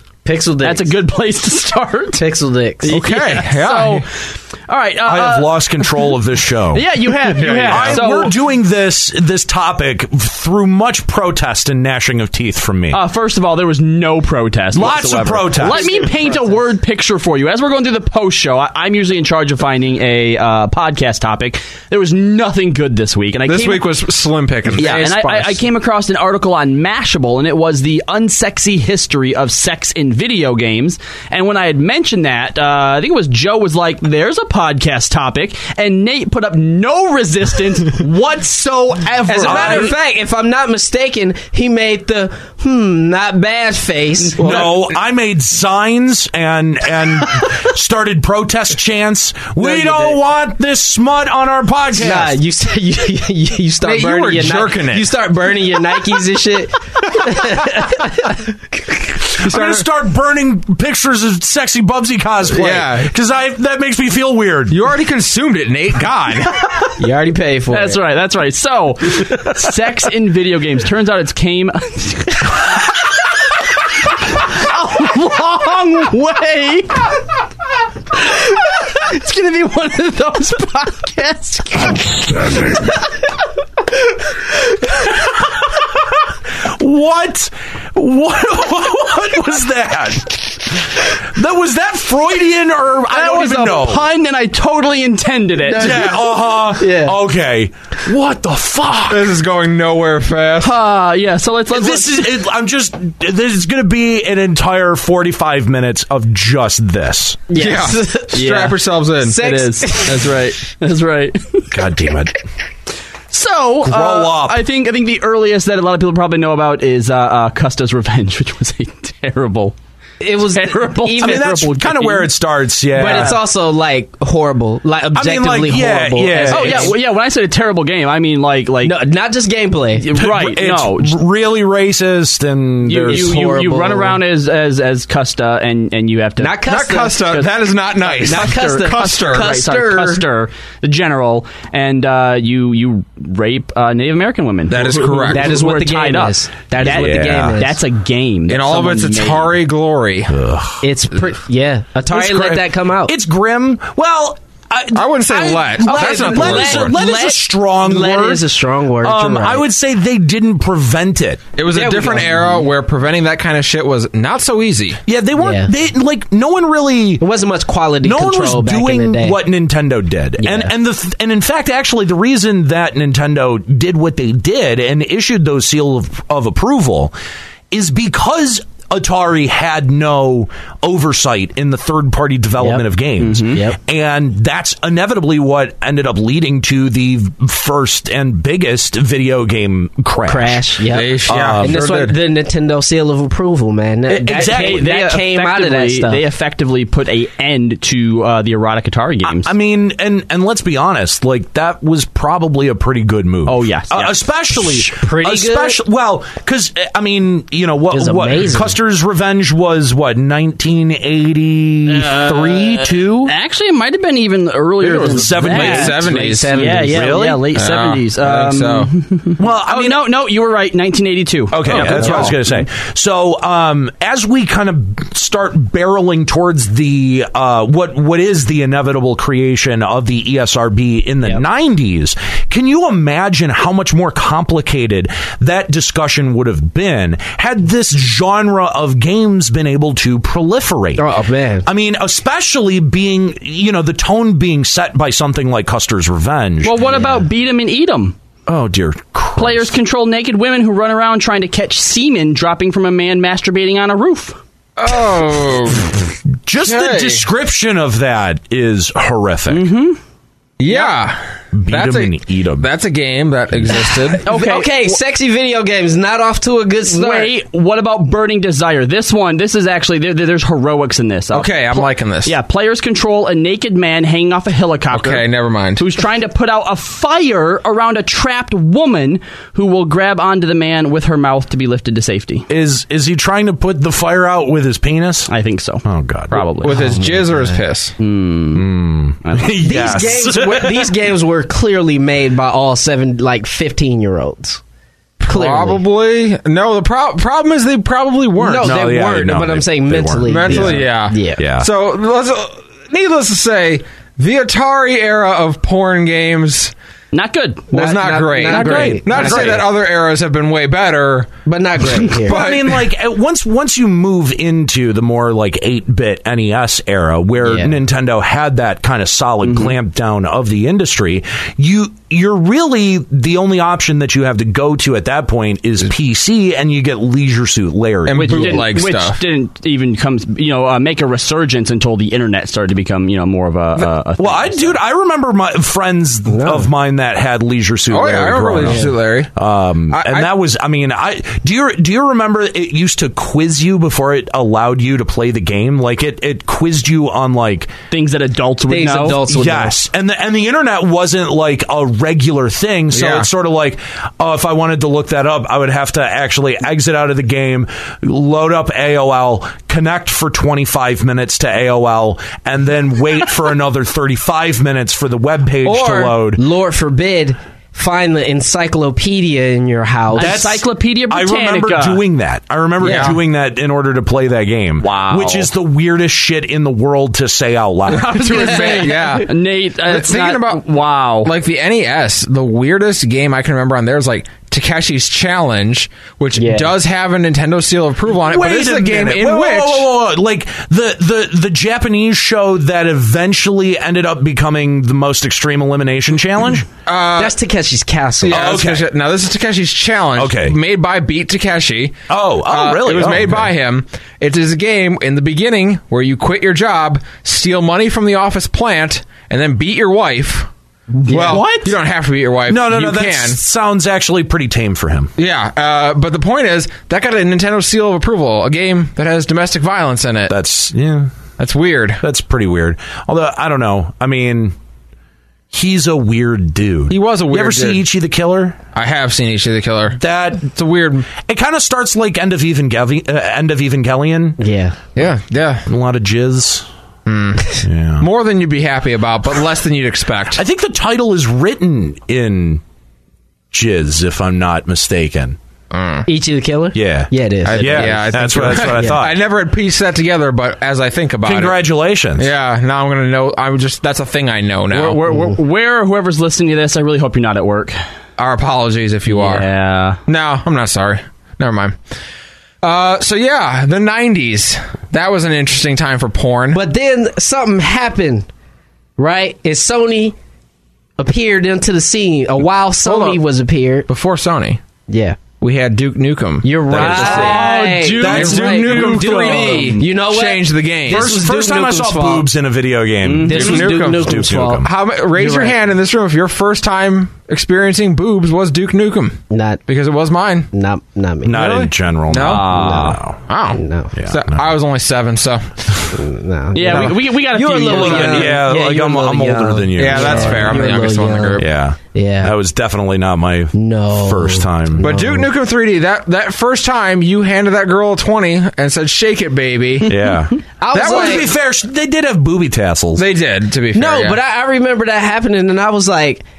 Pixel dicks. That's a good place to start. Pixel dicks. Okay, yeah. So, all right. Uh, I have lost control of this show. Yeah, you have. You yeah. have. I- So, we're doing this this topic through much protest and gnashing of teeth from me. Uh, first of all, there was no protest. Lots of whatsoever. protest. Let me paint a word picture for you. As we're going through the post show, I- I'm usually in charge of finding a uh, podcast topic. There was nothing good this week, and I This came week was slim picking. yeah, and I, I, I came across an article on Mashable, and it was the unsexy history of sex in video games. And when I had mentioned that, uh, I think it was Joe was like, "There's a podcast topic," and Nate put up no resistance whatsoever. As a matter of fact, if I'm not mistaken, he made the hmm not bad face. no, I made signs and and started protest chants. We you don't didn't. want this smut on our podcast. Nah, you s- you you, you start Nate, you burning were your Ni- jerking it. You start burning your Nikes and shit. I'm gonna start burning pictures of sexy Bubsy cosplay. Yeah. because I that makes me feel weird. You already consumed it, Nate. God. You already paid for That's it. right. That's right. So, sex in video games. Turns out it's came. long Oh, way. it's gonna be one of those podcasts. What? What? What was that? That was that Freudian or I That don't was even a know. pun, and I totally intended it. Yeah. Uh huh. Yeah. Okay. What the fuck? This is going nowhere fast. Uh, yeah. So let's let's. This is. It, I'm just. This is going to be an entire 45 minutes of just this. Yes. Yeah. Strap yourselves in. It is. That's right. That's right. God damn it. So, uh, up. I think I think the earliest that a lot of people probably know about is uh, uh, Custa's Revenge, which was a terrible. It was Terrible. I Even, mean, that's Terrible kind of game. where it starts. Yeah. but it's also like horrible, like objectively yeah, horrible. yeah. as- Oh yeah, well, yeah. When I said a terrible game, I mean like like no, not just gameplay. right. It's no, really racist and you, there's you, you, you horrible- run around as as as Custa and and you have to Not Not Custer. Custa. That is not nice. Not Custer. Custer. Right, Custer. sorry, Custer, the general, and uh, you you rape uh, Native American women. That is Who- who- correct. who That is were what the tied game up. is. That is what the Yeah. game is. That's a game. that in all of someone its made. Atari glory. It's pretty. Yeah, Atari It's let grim. that come out. It's grim. Well, I, I wouldn't say let. That's not the let word is, for it. let is a strong let word. is a strong word. Um, You're right. I would say they didn't prevent it. It was a we different go. era where preventing that kind of shit was not so easy. Yeah, they weren't. Yeah. They like no one really. It wasn't much quality No one was control back in doing the day. what Nintendo did, and and the th- and in fact, actually, the reason that Nintendo did what they did and issued those seal of, of approval is because Atari had no oversight in the third party development Yep. Mm-hmm. of games, Yep. and that's inevitably what ended up leading to the first and biggest video game crash. Crash. Yep. They- yeah, and that's sure what the Nintendo seal of approval, man. That, that exactly. Came, that They came out of that effectively- stuff. They effectively put a end to uh, the erotic Atari games. I mean, and and let's be honest, like that was probably a pretty good move. Oh, yes, Uh, yes. especially Pretty good? especially, Well, because I mean, you know It was what? What amazing. Custer's Revenge was what 1983, two. Actually, it might have been even earlier. It was than the seven- that. late seventies. Late Yeah, 70s. yeah, Really? yeah, late Yeah, seventies. I think so. Well, I Oh mean, no, no, you were right. Oh, 1982. Okay, yeah, that's what I was going to say. So, um, as we kind of start barreling towards the uh, what what is the inevitable creation of the E ESRB in the '90s, can you imagine how much more complicated that discussion would have been had this genre of games been able to proliferate? Oh, man. I mean, especially being you know the tone being set by something like Custer's Revenge. Well, what about beat 'em and eat 'em? oh dear, Christ. Players control naked women who run around trying to catch semen dropping from a man masturbating on a roof. Oh, Just the Okay. Mm-hmm. description of that is horrific. yeah. Beat 'em and eat 'em. That's a game that existed. Okay. Okay, sexy video games not off to a good start. Wait, what about Burning Desire? This one, this is actually there, there- there's heroics in this. Uh, Okay, I'm liking this. Yeah, players control a naked man hanging off a helicopter. Okay, never mind. Who's trying to put out a fire around a trapped woman who will grab onto the man with her mouth to be lifted to safety. Is is he trying to put the fire out with his penis? I think so. Oh God, Probably. With his jizz or his piss. yes. These games, were, these games were clearly made by all seven, like fifteen year olds. Clearly, Probably. No, the pro- problem is they probably weren't. no, No, they yeah, weren't. no, but they- I'm saying they mentally, weren't. Mentally, yeah. yeah. Yeah. So, let's, uh, needless to say, the Atari era of porn games Not good. was not, great. not, great. Not, to say that other eras have been way better. but not great. Here. But I mean, like at- once once you move into the more like eight bit NES era, where Yeah. Nintendo had that kind of solid Mm-hmm. clamp down of the industry, you you're really the only option that you have to go to at that point is PC, and you get Leisure Suit Larry. Mm-hmm. And Which didn't, bootleg which stuff. didn't even come, you know, uh, make a resurgence until the internet started to become, you know, more of a. a, a thing. well, I dude, I remember my friends of mine that had Leisure Suit Oh, Larry. yeah, I growing remember up. Leisure Suit Larry. Um, I- and I- that was, I mean, I do you do you remember it used to quiz you before it allowed you to play the game? Like it it quizzed you on like things that adults would Things know. adults would know. yes, and the and the internet wasn't like a regular thing, so Yeah. it's sort of like oh, if I wanted to look that up, I would have to actually exit out of the game, load up AOL, connect for twenty five minutes to AOL, and then wait for another thirty five minutes for the web page to Or load. Lord forbid find the encyclopedia in your house. That's- Encyclopedia I remember Britannica. doing that. I remember Yeah. doing that in order to play that game. Wow. Which is the weirdest shit in the world to say out loud. was gonna admit, yeah. Nate. Uh, But thinking not- about- wow, Like the NES, the weirdest game I can remember on there is like Takeshi's Challenge, which does have a Nintendo seal of approval on it. but Wait this is a a game minute. in Whoa, whoa, which whoa, whoa, whoa. like the, the the Japanese show that eventually ended up becoming the most extreme elimination challenge. That's Takeshi's Castle. Yeah, okay. Takeshi- now this is Takeshi's Challenge. Okay. made by Beat Takeshi. Oh, oh, Uh, really? It was Oh, made okay. by him. It is a game in the beginning where you quit your job, steal money from the office plant, and then beat your wife. Well, What? You don't have to beat your wife. no, no, no. You That can. sounds actually pretty tame for him. Yeah, uh, but the point is that got a Nintendo seal of approval. A game that has domestic violence in it. That's yeah. That's weird. That's pretty weird. Although I don't know. I mean, he's a weird dude. He was a You ever weird see dude. Ichi the Killer? I have seen Ichi the Killer. That It's a weird. it kind of starts like end of Evangelion, uh, end of Evangelion. Yeah. Yeah, yeah. A lot of jizz. Yeah. More than you'd be happy about, but less than you'd expect. I think the title is written in jizz, if I'm not mistaken. Ichi the Killer? Yeah. Yeah, it is. I- Yeah, Yeah, think that's what- you're that's what I right. thought. I never had pieced that together, but as I think about it, Congratulations. yeah. Now I'm gonna know. I'm just that's a thing I know now. Where- where, where, Mm-hmm. where- whoever's listening to this, I really hope you're not at work. Our apologies if you are. Yeah, No, I'm not sorry. Never mind. Uh, so yeah, the '90s. That was an interesting time for porn. But then something happened, right? And Sony appeared into the scene. A while Sony on. was appeared. before Sony, Yeah. we had Duke Nukem. You're That was the same. right. Duke That's Nukem right. Nukem 3D. You know what? Changed the game. This First, was first Duke time I Nukem's saw fault. Mm-hmm. boobs in a video game. This was Duke Nukem. Nukem's Duke fault. Nukem. How, ma- raise your You're right. hand in this room if your first time experiencing boobs was Duke Nukem. Not, Because it was mine. not, not me. Not Really? in general. No. No. Wow. No. Yeah, So, no. I was only seven, so. No. yeah. No. We, we, we got a You're few a little years. young. Yeah, Yeah, like you're I'm, a little I'm older young. than you. Yeah, that's so- fair. I'm You're the a youngest little one in the young. group. Yeah. Yeah. That was definitely not my No. first time. But Duke Nukem 3D, that, that first time you handed that girl a 20 and said, shake it, baby. yeah. I was that was like- to be fair. sh- They did have booby tassels. They did, to be fair. No, yeah. but I, I remember that happening, and I was like,